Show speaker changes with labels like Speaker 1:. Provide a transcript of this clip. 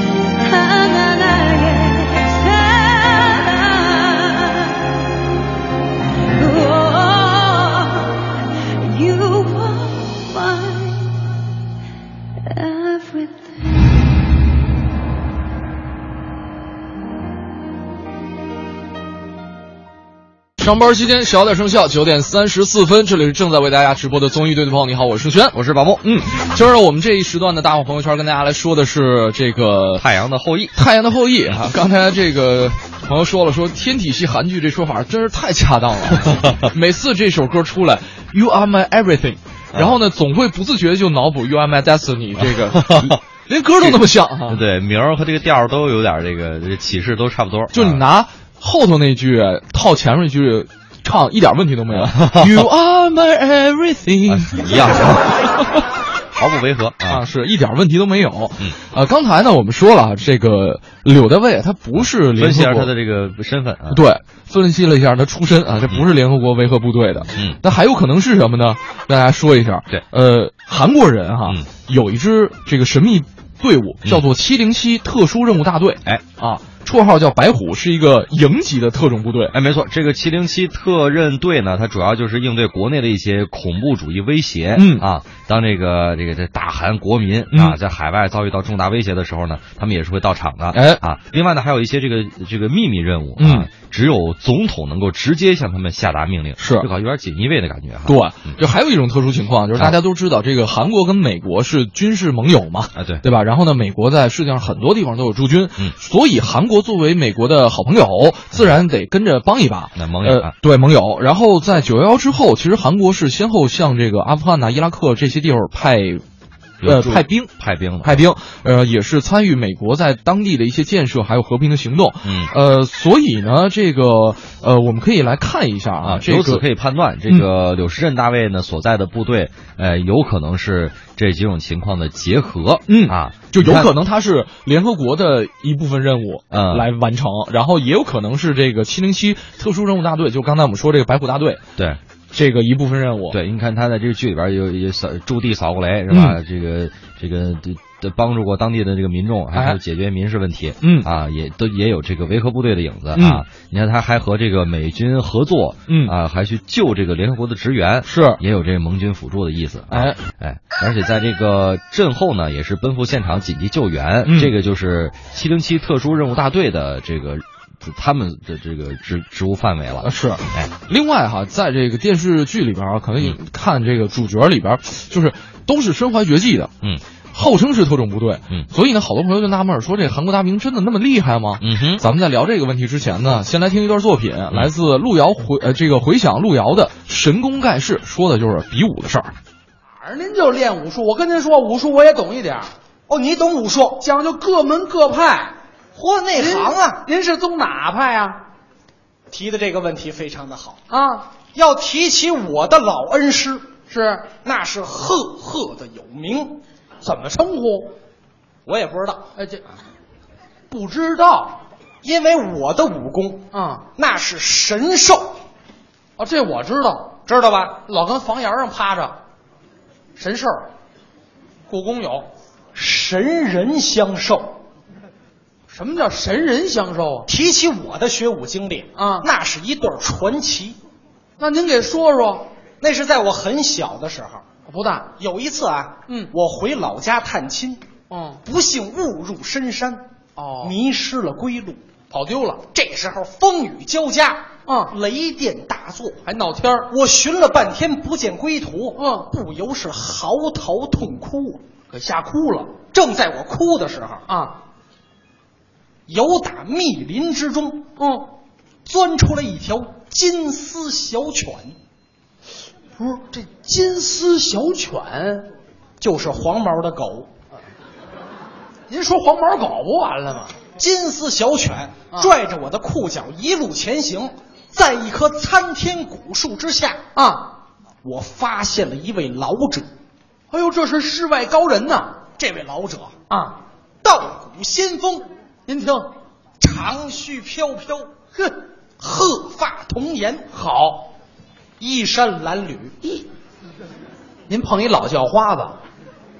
Speaker 1: 하나나의 사랑. Oh, You are my everything.
Speaker 2: 上班期间小点声效，九点三十四分，这里是正在为大家直播的综艺对对碰。你好，我是轩，
Speaker 3: 我是宝木，
Speaker 2: 嗯，今儿我们这一时段的大话朋友圈跟大家来说的是这个
Speaker 3: 太阳的后裔，
Speaker 2: 太阳的后裔啊， 刚才这个朋友说了，说天体系韩剧这说法真是太恰当 了。每次这首歌出来，You are my everything，然
Speaker 3: 啊
Speaker 2: 后呢，总会不自觉地就脑补 You are my destiny 这个，连歌都那么像啊。，
Speaker 3: 对，名儿和这个调儿都有点这个这启示都差不多，啊
Speaker 2: 就你拿后头那句套前面一句唱，一点问题都没 有。You are my everything，
Speaker 3: 啊一样，毫不违和
Speaker 2: 啊，
Speaker 3: 啊，
Speaker 2: 是一点问题都没有
Speaker 3: 嗯。
Speaker 2: 呃，刚才呢我们说了啊，这个柳大卫他不是联
Speaker 3: 分析一
Speaker 2: 合
Speaker 3: 下
Speaker 2: 国
Speaker 3: 他的这个身份啊，
Speaker 2: 对，分析了一下他出身啊，这不是联合国维和部队的。
Speaker 3: 嗯
Speaker 2: 那还有可能是什么呢？跟大家说一下。
Speaker 3: 对
Speaker 2: 呃，韩国人哈、
Speaker 3: 嗯
Speaker 2: 有一支这个神秘队伍
Speaker 3: 嗯
Speaker 2: 叫做七零七特殊任务大队。
Speaker 3: 哎
Speaker 2: 啊，绰号叫白虎，是一个营级的特种部队。
Speaker 3: 哎，没错，这个七零七特任队呢，它主要就是应对国内的一些恐怖主义威胁。
Speaker 2: 嗯
Speaker 3: 啊，当这个这个这大韩国民啊
Speaker 2: 嗯
Speaker 3: 在海外遭遇到重大威胁的时候呢，他们也是会到场的。
Speaker 2: 哎
Speaker 3: 啊，另外呢，还有一些这个这个秘密任务啊
Speaker 2: 嗯，
Speaker 3: 只有总统能够直接向他们下达命令，
Speaker 2: 是
Speaker 3: 就搞有点锦衣卫的感觉哈。
Speaker 2: 对
Speaker 3: 嗯，
Speaker 2: 就还有一种特殊情况，就是大家都知道，这个韩国跟美国是军事盟友嘛，
Speaker 3: 啊，对，
Speaker 2: 对吧？然后呢，美国在世界上很多地方都有驻军，
Speaker 3: 嗯
Speaker 2: 所以韩国作为美国的好朋友，自然得跟着帮一把。
Speaker 3: 那盟友
Speaker 2: 呃
Speaker 3: 啊，
Speaker 2: 对盟友。然后在九幺幺之后，其实韩国是先后向这个阿富汗呐、伊拉克这些地方派呃
Speaker 3: 有驻
Speaker 2: 派兵
Speaker 3: 派兵的
Speaker 2: 派兵，呃，也是参与美国在当地的一些建设，还有和平的行动。
Speaker 3: 嗯
Speaker 2: 呃，所以呢，这个呃，我们可以来看一下啊，
Speaker 3: 啊，
Speaker 2: 这
Speaker 3: 由此
Speaker 2: 个嗯
Speaker 3: 可以判断，这个柳石镇大卫呢所在的部队，呃，有可能是这几种情况的结合，
Speaker 2: 嗯
Speaker 3: 啊，
Speaker 2: 就有
Speaker 3: 你看
Speaker 2: 可能它是联合国的一部分任务，
Speaker 3: 嗯
Speaker 2: 来完成，然后也有可能是这个七零七特殊任务大队，就刚才我们说这个白虎大队
Speaker 3: 对
Speaker 2: 这个一部分任务，，
Speaker 3: 对，你看他在这个剧里边有有扫驻地扫过雷是
Speaker 2: 嗯
Speaker 3: 吧？这个这个这这帮助过当地的这个民众，还
Speaker 2: 哎
Speaker 3: 有解决民事问题，
Speaker 2: 嗯
Speaker 3: 啊，也都也有这个维和部队的影子
Speaker 2: 嗯
Speaker 3: 啊。你看他还和这个美军合作，
Speaker 2: 嗯
Speaker 3: 啊，还去救这个联合国的职员，
Speaker 2: 是
Speaker 3: 也有这个盟军辅助的意思，啊
Speaker 2: 哎
Speaker 3: 哎，而且在这个震后呢，也是奔赴现场紧急救援，
Speaker 2: 嗯
Speaker 3: 这个就是七零七特殊任务大队的这个他们的这个职职务范围了
Speaker 2: 呃，是。
Speaker 3: 哎。
Speaker 2: 另外哈，在这个电视剧里边啊儿，可能
Speaker 3: 嗯
Speaker 2: 你看这个主角里边儿，就是都是身怀绝技的，
Speaker 3: 嗯，
Speaker 2: 号称是特种部队，
Speaker 3: 嗯
Speaker 2: 所以呢，好多朋友就纳闷儿说，这韩国大兵真的那么厉害吗？
Speaker 3: 嗯哼
Speaker 2: 咱们在聊这个问题之前呢，先来听一段作品，来自路遥回呃这个回响路遥的《神功盖世》，说的就是比武的事儿。
Speaker 4: 哪儿您就练武术？我跟您说，武术我也懂一点儿。
Speaker 5: 哦，你懂武术，
Speaker 4: 讲究各门各派。
Speaker 5: 嚯，内
Speaker 4: 您
Speaker 5: 行啊！
Speaker 4: 您是宗哪派啊？
Speaker 5: 提的这个问题非常的好，
Speaker 4: 啊，
Speaker 5: 要提起我的老恩师，
Speaker 4: 是
Speaker 5: 那是赫赫的有名，
Speaker 4: 怎么称呼？
Speaker 5: 我也不知道，
Speaker 4: 哎，这不知道
Speaker 5: 因为我的武功
Speaker 4: 啊。
Speaker 5: 那是神兽，
Speaker 4: 哦，这我知道，
Speaker 5: 知道吧？
Speaker 4: 老跟房檐上趴着，神兽，故宫有。
Speaker 5: 神人相授。
Speaker 4: 什么叫神人相授啊？
Speaker 5: 提起我的学武经历
Speaker 4: 啊
Speaker 5: 那是一对传奇。
Speaker 4: 那您给说说。
Speaker 5: 那是在我很小的时候，
Speaker 4: 哦不大，
Speaker 5: 有一次啊，
Speaker 4: 嗯
Speaker 5: 我回老家探亲，
Speaker 4: 嗯，
Speaker 5: 不幸误入深山，
Speaker 4: 哦，
Speaker 5: 迷失了归路。
Speaker 4: 跑丢了，
Speaker 5: 这时候风雨交加，
Speaker 4: 嗯
Speaker 5: 雷电大作，
Speaker 4: 还闹天儿，
Speaker 5: 我寻了半天不见归途，
Speaker 4: 嗯
Speaker 5: 不由是嚎啕痛哭。啊
Speaker 4: 可吓哭了
Speaker 5: 正在我哭的时候，
Speaker 4: 啊，
Speaker 5: 由打密林之中
Speaker 4: 嗯，
Speaker 5: 钻出来一条金丝小犬，
Speaker 4: 不是这金丝小犬，
Speaker 5: 就是黄毛的狗。
Speaker 4: 您说黄毛狗不完了吗？
Speaker 5: 金丝小犬
Speaker 4: 啊
Speaker 5: 拽着我的裤脚一路前行，在一棵参天古树之下，
Speaker 4: 啊，
Speaker 5: 我发现了一位老者。
Speaker 4: 哎呦，这是世外高人呐！
Speaker 5: 这位老者
Speaker 4: 啊，
Speaker 5: 道骨仙风，
Speaker 4: 您听，
Speaker 5: 长须飘飘，哼，鹤发童颜，
Speaker 4: 好，
Speaker 5: 衣衫褴褛。
Speaker 4: 您碰一老叫花子